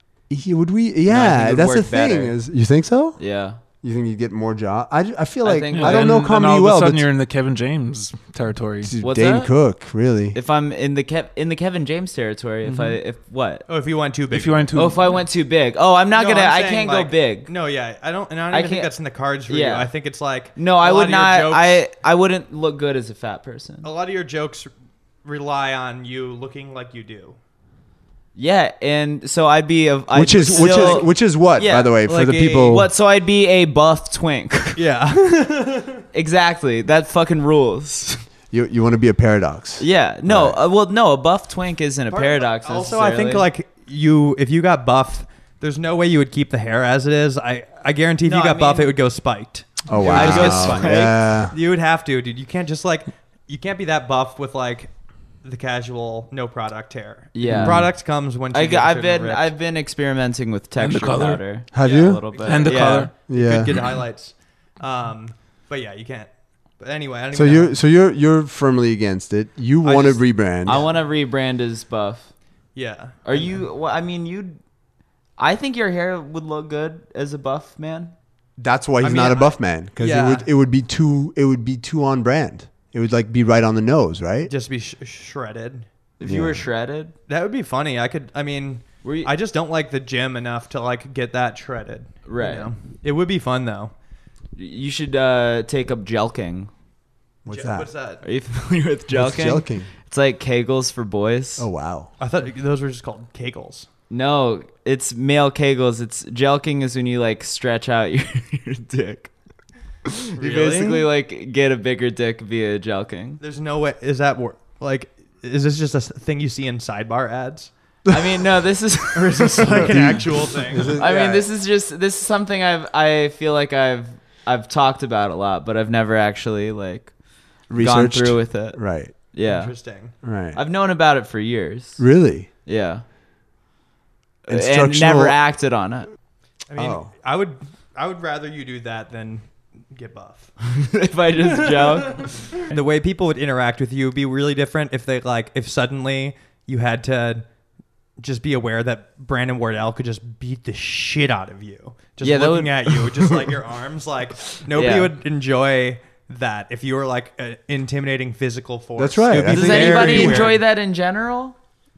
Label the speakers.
Speaker 1: He- would we
Speaker 2: think it
Speaker 1: yeah
Speaker 2: would
Speaker 1: that's the
Speaker 2: work
Speaker 1: thing
Speaker 2: better.
Speaker 1: is you think so
Speaker 2: yeah,
Speaker 1: you think you'd get more job i, I feel
Speaker 2: I
Speaker 1: like i,
Speaker 2: think-
Speaker 1: don't
Speaker 3: And
Speaker 1: know
Speaker 3: then
Speaker 1: comedy
Speaker 3: all
Speaker 1: well
Speaker 3: of a sudden
Speaker 1: but
Speaker 3: you're in the Kevin James territory.
Speaker 2: What's
Speaker 1: Dane
Speaker 2: that?
Speaker 1: Cook, really?
Speaker 2: if I'm in the Kev- in the Kevin James territory, if I
Speaker 1: Mm-hmm.
Speaker 2: if what?
Speaker 4: Oh, if you want too big.
Speaker 3: If you went to
Speaker 2: Oh, if I went too big. Oh, I'm not
Speaker 4: No,
Speaker 2: gonna.
Speaker 4: I'm
Speaker 2: I
Speaker 4: saying,
Speaker 2: can't
Speaker 4: like-
Speaker 2: go big.
Speaker 4: No, yeah, I don't. And I don't
Speaker 2: I
Speaker 4: even think
Speaker 2: can't-
Speaker 4: that's in the cards for you.
Speaker 2: Yeah.
Speaker 4: I think it's like
Speaker 2: No,
Speaker 4: I
Speaker 2: I would not.
Speaker 4: Jokes,
Speaker 2: I I wouldn't look good as a fat person.
Speaker 4: a lot of your jokes rely on you looking like you do.
Speaker 2: Yeah, and so I'd be a I'd
Speaker 1: which is
Speaker 2: still-
Speaker 1: which is which is what
Speaker 2: Yeah,
Speaker 1: by the way for
Speaker 4: like
Speaker 1: the
Speaker 4: a-
Speaker 1: people
Speaker 2: what? So I'd be a buff twink.
Speaker 4: Yeah.
Speaker 2: exactly, that fucking rules.
Speaker 1: you you want to be a paradox
Speaker 2: yeah, no,
Speaker 1: Right.
Speaker 2: uh, well, no, a buff twink isn't a paradox.
Speaker 4: Also, I think
Speaker 2: necessarily.
Speaker 4: like you, if you got buff, there's no way you would keep the hair as it is. I I guarantee if
Speaker 2: No,
Speaker 4: you
Speaker 2: I
Speaker 4: got buff,
Speaker 2: mean-
Speaker 4: it would go spiked.
Speaker 1: oh
Speaker 4: I
Speaker 1: wow
Speaker 4: just get spiked.
Speaker 1: yeah
Speaker 4: You would have to, dude. You can't just like you can't be that buff with like the casual no product hair.
Speaker 2: Yeah.
Speaker 4: product comes when
Speaker 2: I,
Speaker 4: you get
Speaker 2: have
Speaker 4: certain
Speaker 2: been
Speaker 4: ripped.
Speaker 2: I've been experimenting with
Speaker 3: And the
Speaker 2: texture
Speaker 3: color.
Speaker 2: powder.
Speaker 1: Have
Speaker 2: Yeah,
Speaker 1: you?
Speaker 2: a little bit
Speaker 3: And the
Speaker 2: Yeah.
Speaker 3: color.
Speaker 1: yeah
Speaker 4: could get highlights. Um, but yeah, you can't. But anyway, I don't
Speaker 1: so
Speaker 4: even know.
Speaker 1: you so you're you're firmly against it you
Speaker 4: I
Speaker 1: want to
Speaker 4: just-
Speaker 1: rebrand
Speaker 2: I want to rebrand as buff.
Speaker 4: yeah.
Speaker 2: Are you? Well, I mean, you. I think your hair would look good as a buff man.
Speaker 1: that's why he's
Speaker 4: mean,
Speaker 1: not a
Speaker 4: I-
Speaker 1: buff man because
Speaker 4: Yeah.
Speaker 1: it would it would be too it would be too on brand it would like be right on the nose right
Speaker 4: just be sh- shredded?
Speaker 2: If you were shredded,
Speaker 4: That would be funny. I could. I mean,
Speaker 2: Were you-
Speaker 4: I just don't like the gym enough to like get that shredded. you
Speaker 2: Right.
Speaker 4: know? It would be fun though.
Speaker 2: you should uh, take up jelking.
Speaker 1: what's
Speaker 4: J-
Speaker 1: that
Speaker 4: What's that?
Speaker 2: Are you familiar with jelking?
Speaker 1: What's jelking
Speaker 2: It's like Kegels for boys.
Speaker 1: oh wow
Speaker 4: I thought those were just called kegels.
Speaker 2: No, it's male Kegels. It's jelking is when you like stretch out your, your dick. You
Speaker 4: Really?
Speaker 2: basically like get a bigger dick via jelking.
Speaker 4: There's no way. Is that wor- Like, is this just a s- thing you see in sidebar ads?
Speaker 2: I mean, no, this is.
Speaker 4: Or is this like an actual thing?
Speaker 2: I mean, this is just this is something I've I feel like I've I've talked about a lot, but I've never actually like gone
Speaker 1: Researched?
Speaker 2: through with it.
Speaker 1: right,
Speaker 2: Yeah,
Speaker 4: Interesting.
Speaker 1: right.
Speaker 2: I've known about it for years.
Speaker 1: really?
Speaker 2: Yeah, and
Speaker 1: Instructional-
Speaker 2: never acted on it.
Speaker 4: I mean,
Speaker 1: Oh.
Speaker 4: I would I would rather you do that than get buff.
Speaker 2: if I just joke,
Speaker 4: the way people would interact with you would be really different if they like if suddenly you had to just be aware that Brandon Wardell could just beat the shit out of you. Just
Speaker 2: Yeah, that
Speaker 4: looking
Speaker 2: would-
Speaker 4: at you, just like your arms, like nobody
Speaker 2: Yeah.
Speaker 4: would enjoy that if you were like an intimidating physical force.
Speaker 1: That's right.
Speaker 4: It would be
Speaker 2: does
Speaker 1: Very
Speaker 2: anybody
Speaker 4: weird.
Speaker 2: enjoy that in general?